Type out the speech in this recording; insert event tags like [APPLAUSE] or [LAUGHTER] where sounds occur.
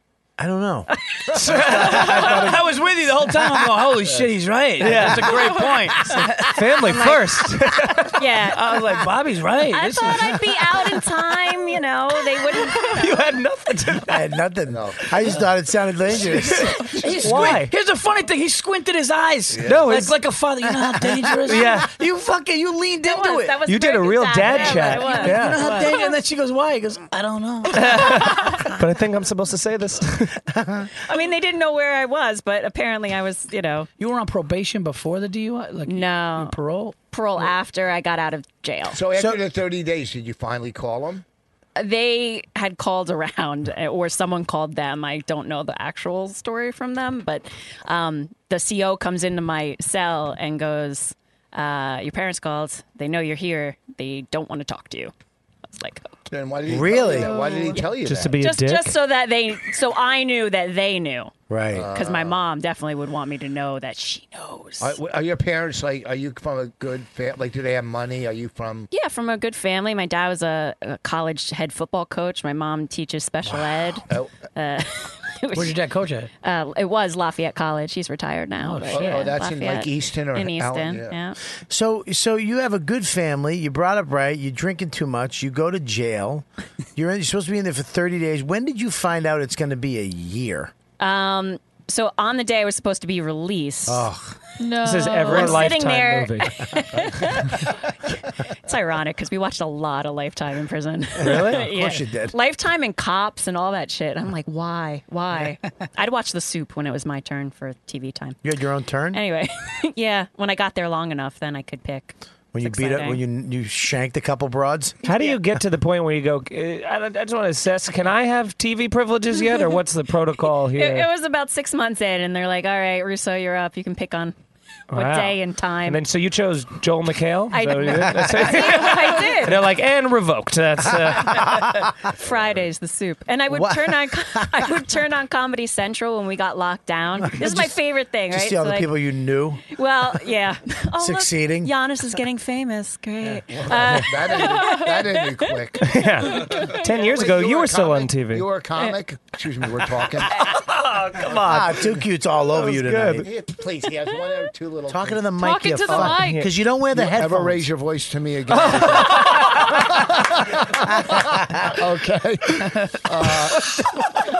I don't know. [LAUGHS] I was with you the whole time. I'm going, holy shit, he's right. Yeah. That's a [LAUGHS] great point. [LAUGHS] Family first. Yeah. I was like, Bobby's right. I This thought is- [LAUGHS] I'd be out in time, you know. They wouldn't. you had nothing to [LAUGHS] I had nothing. I just thought it sounded dangerous. [LAUGHS] He Why? squint- Here's the funny thing. He squinted his eyes. No, like, it's- like a father. You know [LAUGHS] how dangerous. Yeah. You fucking you leaned into was- it. that was You did a very real sad. dad Yeah, chat. it was. Yeah. You know how What? dangerous. And then she goes, why? He goes, [LAUGHS] I don't know. but I think I'm supposed to [LAUGHS] say this. I mean, they didn't know where I was, but apparently I was, you know, You were on probation before the DUI. Like no parole. Parole after I got out of jail. So after the 30 days, did you finally call him? they had called around [LAUGHS] or someone called them i don't know the actual story from them but um, the co comes into my cell and goes uh, your parents called they know you're here they don't want to talk to you i was like Then why did he Really? Tell you that? Why did Oh. he tell you Just that? to be just, a dick. just so that they so i knew that they knew Right. because Uh, Uh. my mom definitely would want me to know that she knows Are, are your parents like? Are you from a good family? Like, do they have money? Are you [LAUGHS] from? yeah from a good family my dad was a, a college head football coach my mom teaches special ed Oh, uh, [LAUGHS] Where's your dad coach at? Uh, it was Lafayette College. He's retired now. Oh, but shit. yeah, Oh, that's in, like, Lafayette. Easton or in out- Easton. yeah. yeah. So, so you have a good family. You brought up right. You're drinking too much. You go to jail. You're, in, you're supposed to be in there for 30 days. When did you find out it's going to be a year? Um. So on the day I was supposed to be released, Oh, No. This is every I'm lifetime sitting there. movie. [LAUGHS] [LAUGHS] it's ironic because we watched a lot of Lifetime in prison. [LAUGHS] Really? Of course you did. Lifetime and Cops and all that shit. I'm like, why? Why? I'd watch The Soup when it was my turn for TV time. you had your own turn Anyway, [LAUGHS] yeah. When I got there long enough, then I could pick. when you It's beat up when you you shanked a couple broads. How do you get to the point where you go? "Eh, I, don't- I just want to assess. Can I have TV privileges yet, or what's the [LAUGHS] protocol here? It, it was about six months in, and they're like, "All right, Russo, you're up. You can pick on what Wow. day and time." and then so you chose Joel McHale. Is I- that what you [LAUGHS] did? That's it? [LAUGHS] See, I did. They're like and revoked. [LAUGHS] That's uh, Fridays the soup, and I would What? turn on I would turn on Comedy Central when we got locked down. This is my favorite thing, Just right? see all So, the like, people you knew. well, yeah, [LAUGHS] oh, look, Succeeding. Giannis is getting famous. Great. Uh, that, ended, that ended quick. [LAUGHS] [LAUGHS] yeah. Ten years ago, you were still on TV. You were a comic. Excuse me, we're [LAUGHS] talking. Come Ah, too cute's all over you tonight. Here, Please, he has one [LAUGHS] or two little. Talking to things. the mic, you fuck. because you don't wear the You headphones. Ever raise your voice to me again? [LAUGHS] okay. Uh,